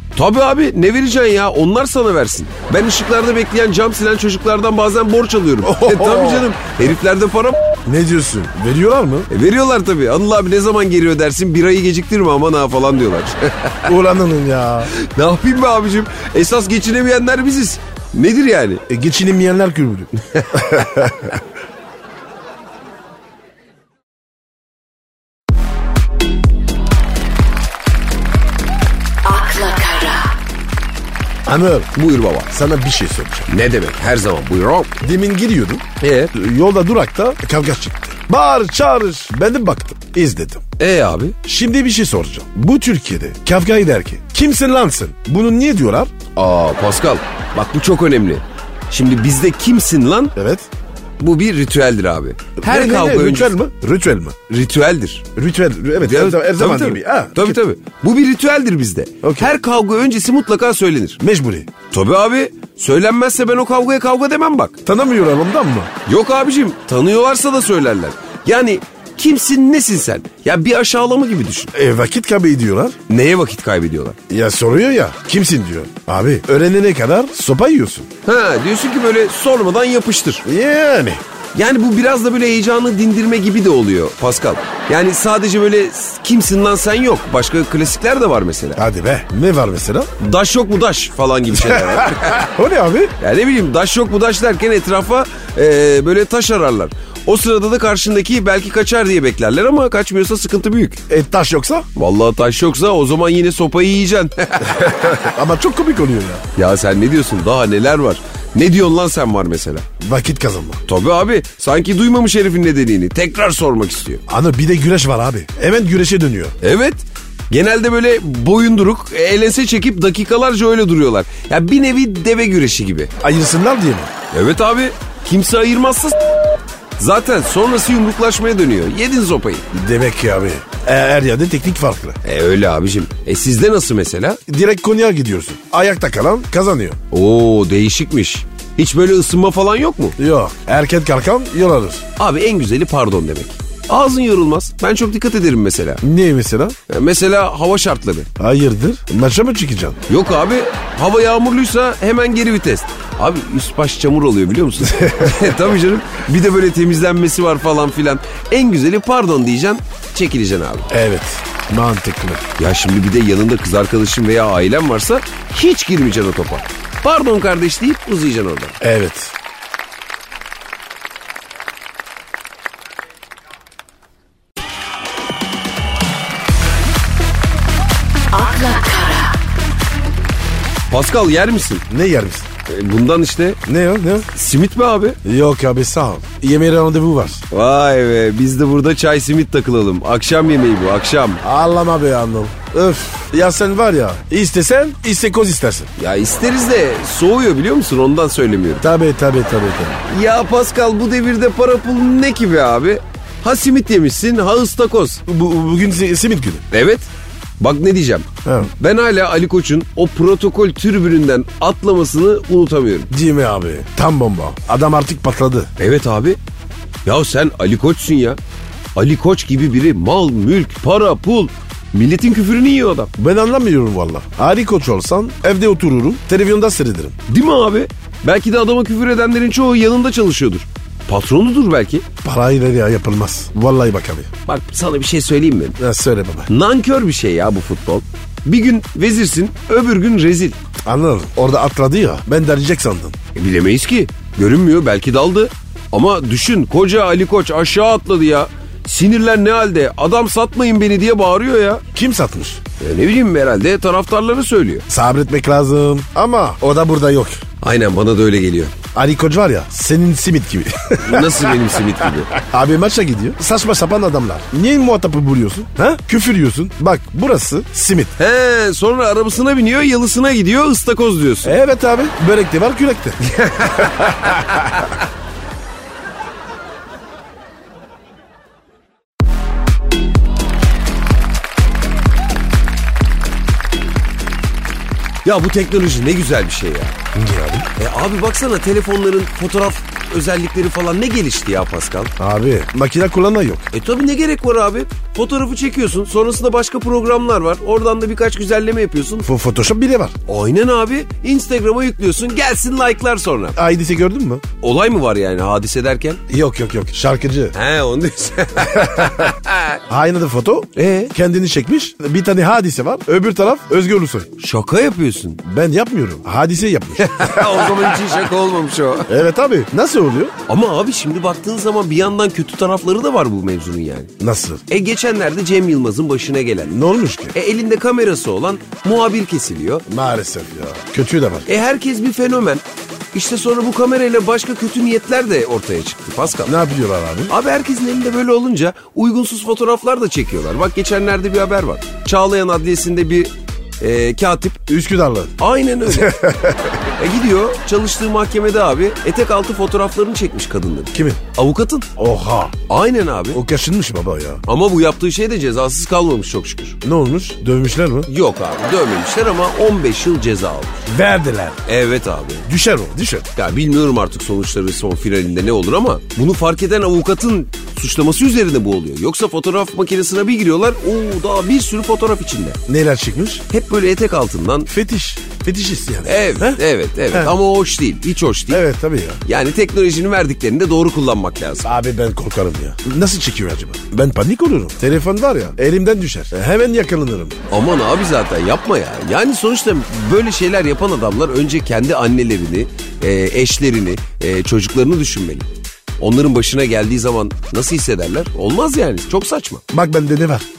Tabii abi ne vereceksin ya onlar sana versin. Ben ışıklarda bekleyen cam silen çocuklardan bazen borç alıyorum. e, tabii canım heriflerde para Ne diyorsun? Veriyorlar mı? E, veriyorlar tabii. Anıl abi ne zaman geliyor dersin bir ayı geciktirme aman ha falan diyorlar. Ulan Anıl ya. ne yapayım be abicim esas geçinemeyenler biziz. Nedir yani? E, geçinemeyenler kulübü. akla kara, Anıl Buyur baba. sana bir şey soracağım. Ne demek her zaman buyur o. Demin giriyordum. E, Yolda durakta kavga çıktı. Bağır çağırır. Ben de baktım. izledim. e abi. Şimdi bir şey soracağım. Bu Türkiye'de kavga eder ki kimsin lansın? Bunu niye diyorlar? Aa Pascal bak bu çok önemli. Şimdi bizde kimsin lan? Evet. Bu bir ritüeldir abi. Her Ne, ne, kavga ne, öncesi... Ritüel mi? Ritüel mi? Ritüeldir. Ritüel. Evet. Her, zaman- her Tabii, zaman tabii. gibi. Ha, tabii tabii. Bu bir ritüeldir bizde. Okey. Her kavga öncesi mutlaka söylenir. Mecburi. Tabii abi. Söylenmezse ben o kavgaya kavga demem bak. Tanımıyorlar ondan mı? Yok abicim tanıyorlarsa da söylerler. Yani kimsin nesin sen? Ya bir aşağılama gibi düşün. E, vakit kaybı diyorlar. Neye vakit kaybediyorlar? Ya soruyor ya kimsin diyor. Abi öğrenene kadar sopa yiyorsun. Ha diyorsun ki böyle sormadan yapıştır. Yani. Yani bu biraz da böyle heyecanı dindirme gibi de oluyor Pascal. Yani sadece böyle s- kimsin lan sen yok. Başka klasikler de var mesela. Hadi be. Ne var mesela? Daş yok mu daş falan gibi şeyler var. o ne abi? Ya ne bileyim daş yok bu daş derken etrafa e, böyle taş ararlar. O sırada da karşındaki belki kaçar diye beklerler ama kaçmıyorsa sıkıntı büyük. E, taş yoksa? Vallahi taş yoksa o zaman yine sopayı yiyeceksin. Ama çok komik oluyor ya. ya sen ne diyorsun daha neler var? Ne diyorsun lan sen var mesela? Vakit kazanma. Tabii abi sanki duymamış herifin nedenini tekrar sormak istiyor. Anı bir de güreş var abi. Hemen güreşe dönüyor. Evet genelde böyle boyunduruk elense çekip dakikalarca öyle duruyorlar. Ya bir nevi deve güreşi gibi. Ayırsınlar diye mi? Evet abi kimse ayırmazsa s- Zaten sonrası yumruklaşmaya dönüyor. Yedin sopayı. Demek ki abi. E, her yerde teknik farklı. E öyle abicim. E sizde nasıl mesela? Direkt konuya gidiyorsun. Ayakta kalan kazanıyor. Oo değişikmiş. Hiç böyle ısınma falan yok mu? Yok. Erken kalkan yol alır. Abi en güzeli pardon demek. Ağzın yorulmaz. Ben çok dikkat ederim mesela. Niye mesela? E, Mesela hava şartları. Hayırdır? Maça mı çıkacaksın? Yok abi hava yağmurluysa hemen geri vites. Abi üst baş çamur oluyor biliyor musun? Tabii canım. Bir de böyle temizlenmesi var falan filan. En güzeli pardon diyeceksin. Çekileceksin abi. Evet. Mantıklı. Ya şimdi bir de yanında kız arkadaşın veya ailen varsa hiç girmeyeceksin o topa. Pardon kardeş deyip uzayacaksın orada. Evet. Pascal yer misin? Ne yer misin? E, Bundan işte Ne o ne o? simit mi abi? Yok abi sağ ol. Yemeğe randevu var. Vay be biz de burada çay simit takılalım. Akşam yemeği bu akşam. Ağlama be annem. Öf. Ya sen var ya istesen istekoz istersin. Ya isteriz de soğuyor biliyor musun ondan söylemiyorum. Tabi tabi tabi tabi. Ya Pascal bu devirde para pul ne ki be abi? Ha simit yemişsin ha ıstakoz. Bu, bugün si- simit günü. Evet bak ne diyeceğim. Evet. Ben hala Ali Koç'un o protokol türbününden atlamasını unutamıyorum. Değil mi abi? Tam bomba. Adam artık patladı. Evet abi. Ya sen Ali Koç'sun ya. Ali Koç gibi biri mal, mülk, para, pul. Milletin küfürünü yiyor adam. Ben anlamıyorum valla. Ali Koç olsan evde otururum, televizyonda seyrederim. Değil mi abi? Belki de adama küfür edenlerin çoğu yanında çalışıyordur. Patronudur belki. Parayla ya yapılmaz. Vallahi bak abi. Bak sana bir şey söyleyeyim mi? Ya söyle baba. Nankör bir şey ya bu futbol. Bir gün vezirsin, öbür gün rezil. Anladım. Orada atladı ya. Ben derecek sandım. E, bilemeyiz ki. Görünmüyor belki daldı. Ama düşün koca Ali Koç aşağı atladı ya. Sinirler ne halde? Adam satmayın beni diye bağırıyor ya. Kim satmış? E, ne bileyim herhalde taraftarları söylüyor. Sabretmek lazım. Ama o da burada yok. Aynen bana da öyle geliyor. Ali Koç var ya senin simit gibi. Nasıl benim simit gibi? Abi maça gidiyor. Saçma sapan adamlar. Niye muhatabı buluyorsun? Ha? Küfür yiyorsun. Bak burası simit. He sonra arabasına biniyor yalısına gidiyor ıstakoz diyorsun. Evet abi. Börek de var kürek de. Ya bu teknoloji ne güzel bir şey ya. Niye abi? E abi baksana telefonların fotoğraf özellikleri falan ne gelişti ya Pascal. Abi makine kullanan yok. E tabi ne gerek var abi? Fotoğrafı çekiyorsun sonrasında başka programlar var. Oradan da birkaç güzelleme yapıyorsun. Fo- Photoshop bile var. Aynen abi Instagram'a yüklüyorsun gelsin like'lar sonra. Aidisi gördün mü? Olay mı var yani hadise derken? Yok yok yok. Şarkıcı. He onu diyorsun. Aynada foto. E? Ee? Kendini çekmiş. Bir tane hadise var. Öbür taraf Özgür Ulusoy. Şaka yapıyorsun. Ben yapmıyorum. Hadise yapmış. o zaman hiç iyi şaka olmamış o. evet abi. Nasıl oluyor? Ama abi şimdi baktığın zaman bir yandan kötü tarafları da var bu mevzunun yani. Nasıl? E geçen Geçenlerde Cem Yılmaz'ın başına gelen. Ne olmuş ki? E, elinde kamerası olan muhabir kesiliyor. Maalesef ya. Kötü de var. E herkes bir fenomen. İşte sonra bu kamerayla başka kötü niyetler de ortaya çıktı Pascal. Ne yapıyorlar abi? Abi herkesin elinde böyle olunca uygunsuz fotoğraflar da çekiyorlar. Bak geçenlerde bir haber var. Çağlayan Adliyesi'nde bir e, katip Üsküdarlı. aynen öyle. e, gidiyor çalıştığı mahkemede abi etek altı fotoğraflarını çekmiş kadınların. Kimin? Avukatın. Oha. Aynen abi. O kaşınmış baba ya. Ama bu yaptığı şey de cezasız kalmamış çok şükür. Ne olmuş? Dövmüşler mi? Yok abi dövmemişler ama 15 yıl ceza almış. Verdiler. Evet abi. Düşer o düşer. Ya bilmiyorum artık sonuçları son finalinde ne olur ama bunu fark eden avukatın suçlaması üzerine bu oluyor. Yoksa fotoğraf makinesine bir giriyorlar o daha bir sürü fotoğraf içinde. Neler çıkmış? Hep böyle etek altından Fetiş. Fetişist yani. evet Ha? evet evet He. ama o hoş değil hiç hoş değil. Evet tabii ya. Yani teknolojinin verdiklerini de doğru kullanmak lazım. Abi ben korkarım ya. Nasıl çekiyor acaba? Ben panik olurum. Telefon var ya elimden düşer. E, Hemen yakalanırım. Aman abi zaten yapma ya. Yani sonuçta böyle şeyler yapan adamlar önce kendi annelerini, e, eşlerini, e, çocuklarını düşünmeli. Onların başına geldiği zaman nasıl hissederler? Olmaz yani. Çok saçma. Bak bende ne var?